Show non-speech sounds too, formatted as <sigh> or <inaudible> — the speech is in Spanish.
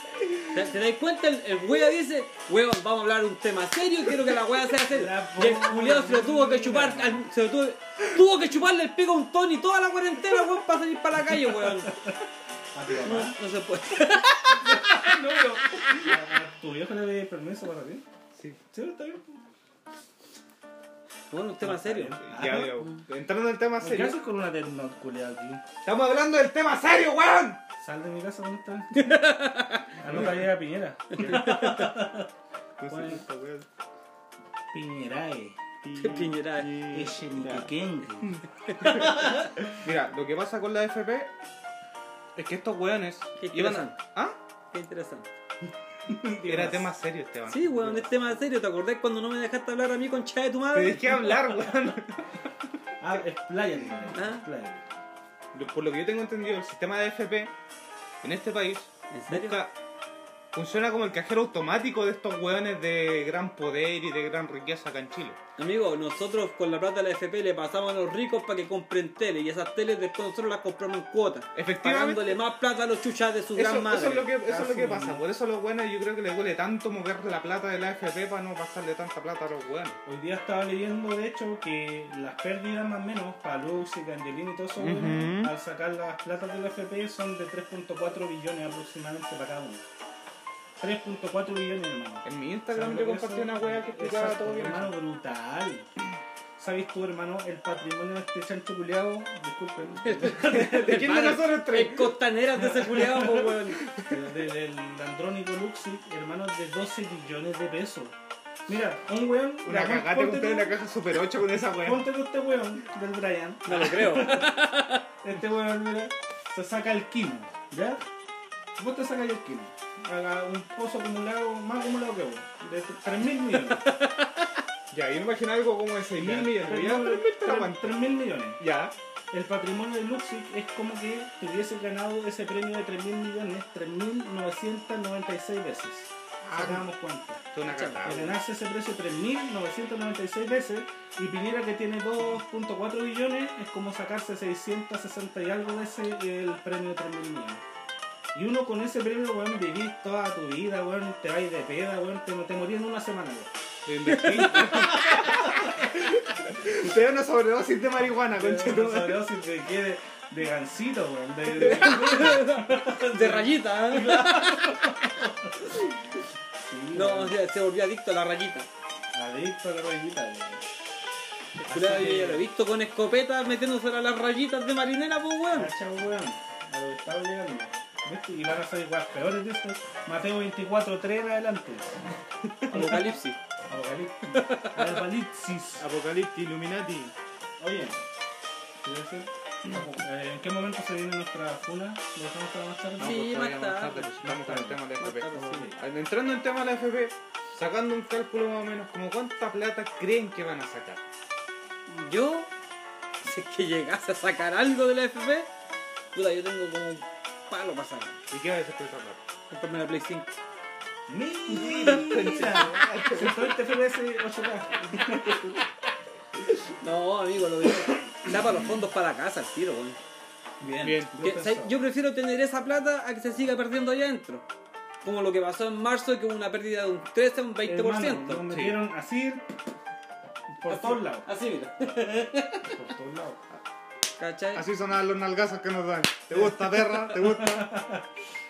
¿Te, te das cuenta? El, el wea dice, weón, vamos a hablar de un tema serio, quiero que la wea sea seria. La Y el culiao se lo tuvo que chupar, al- se lo tuvo, tuvo que chuparle el pico a un Tony toda la cuarentena, weón, para salir para la calle, weón. A tu No, mamá. no se puede. <laughs> No, pero- ¿A Ah, tu viejo le di permiso para ti? Sí. Sí, está bien. Bueno, un tema serio. Ya, ya, weón. Entrando en el tema ¿Qué serio. haces con una terno culeada aquí? Estamos hablando del tema serio, weón. Sal de mi casa, ¿dónde <laughs> Ah, estás? Anota ahí a Piñera. Entonces, esta weá. Piñerae. Qué piñera. Mm. Echeniquequengue. Mira, lo que pasa con la FP Es que estos weones Qué iban a... interesante. ¿Ah? Qué interesante. Era tema serio, Esteban. Sí, weón, es tema serio. ¿Te acordás cuando no me dejaste hablar a mí, concha de tu Te madre? dejé hablar, weón. Ah, expláyate, Ah. expláyate. Lo- Por lo que yo tengo entendido, el sistema de FP en este país ¿En serio? busca, funciona como el cajero automático de estos weones de gran poder y de gran riqueza acá en Chile. Amigo, nosotros con la plata de la FP le pasamos a los ricos para que compren tele y esas teles después nosotros las compramos en cuotas. Efectivamente. Pagándole más plata a los chuchas de su Eso, gran madre. eso es lo que, eso es lo que Así. pasa. Por eso a los weones yo creo que les duele tanto mover la plata de la FP para no pasarle tanta plata a los weones. Hoy día estaba leyendo, de hecho, que las pérdidas más o menos para Lux y Candelín y todo eso, Ujú. al sacar las platas del FP, son de 3.4 billones aproximadamente para cada uno. 3.4 billones, hermano. En mi O sea, Instagram lo yo que compartí eso- una wea que explicaba Exacto, todo bien. hermano, brutal. ¿Sabes tú, hermano, el patrimonio de este chancho culiao? Disculpen. <laughs> ¿De quién de Hermano, nosotros tres? El costanera de Este ese culiao, po, <laughs> weón. del, del- del Andrónico Luxi, hermano, de 12 billones de pesos. Mira, un weón. Una ya, pon- cagada te ponte compré tú- una caja Super 8 con esa wea. Ponte tú este weón del Brian. No lo creo. Este weón, mira, se saca el quimo, ¿ya? Vos te sacas el quimo. Haga un pozo acumulado, más acumulado que vos, de 3.000 millones. Ya, yo me imagino algo como de 6 mil millones. Ya, 3 mil te la aguanto. 3.000 millones. Ya. El patrimonio de Luxig es como que tuviese ganado ese premio de 3.000 millones 3.996 veces. Ah, Sacamos cuenta. Esto es una cagada. Al ganarse ese precio 3.996 veces y Piñera que tiene 2.4 billones es como sacarse 660 y algo veces el premio de 3.000 millones. Y uno con ese premio, weón, vivís toda tu vida, weón, te vais de peda, weón, te, te morís en una semana, weón. Lo <laughs> invertí. Te da una sobredosis de marihuana, Te da una conchetumare. sobredosis de, qué, de, de gansito, weón, de- de- De rayita, ¿eh? Sí, No, o weón. sea, se volvió adicto a la rayita. Adicto a la rayita, weón. Ah, El Así culiao que- yo ya lo he visto con escopetas metiéndose a las rayitas de marinera, po, weón. Cacha, weón. A lo que está obligando. ¿Viste? Y van a ser igual peores de esto. Mateo 24, 3 en adelante. Apocalipsis. Apocalipsis. Apocalipsis. Apocalipsis, Illuminati. Oye. ¿qué iba a decir? Eh, ¿En qué momento se viene nuestra funa? ¿Lo dejamos para más tarde? Sí, pues, todavía más más tarde. tarde, vamos con el tema de la Más FP. tarde, sí. Entrando en tema de la FP, sacando un cálculo más o menos, como cuánta plata creen que van a sacar. Yo, si es que llegase a sacar algo de la FP, puta, yo tengo como un palo para sacar. ¿Y qué va a hacer con esa plata? Comprarme la Play 5. Mira, se fue este FPS 8K. No, amigo, lo digo. Da para los fondos para la casa, el tiro, weón. Bien, Bien. bien Que, pensado. ¿sabes? Yo prefiero tener esa plata a que se siga perdiendo allá adentro. Como lo que pasó en marzo, que hubo una pérdida de un 13 a un 20%. Hermano, Nos metieron así por todos lados. Así, mira. Por todos lados. ¿Cachai? Así sonaban los nalgazos que nos dan. ¿Te gusta, perra? ¿Te gusta?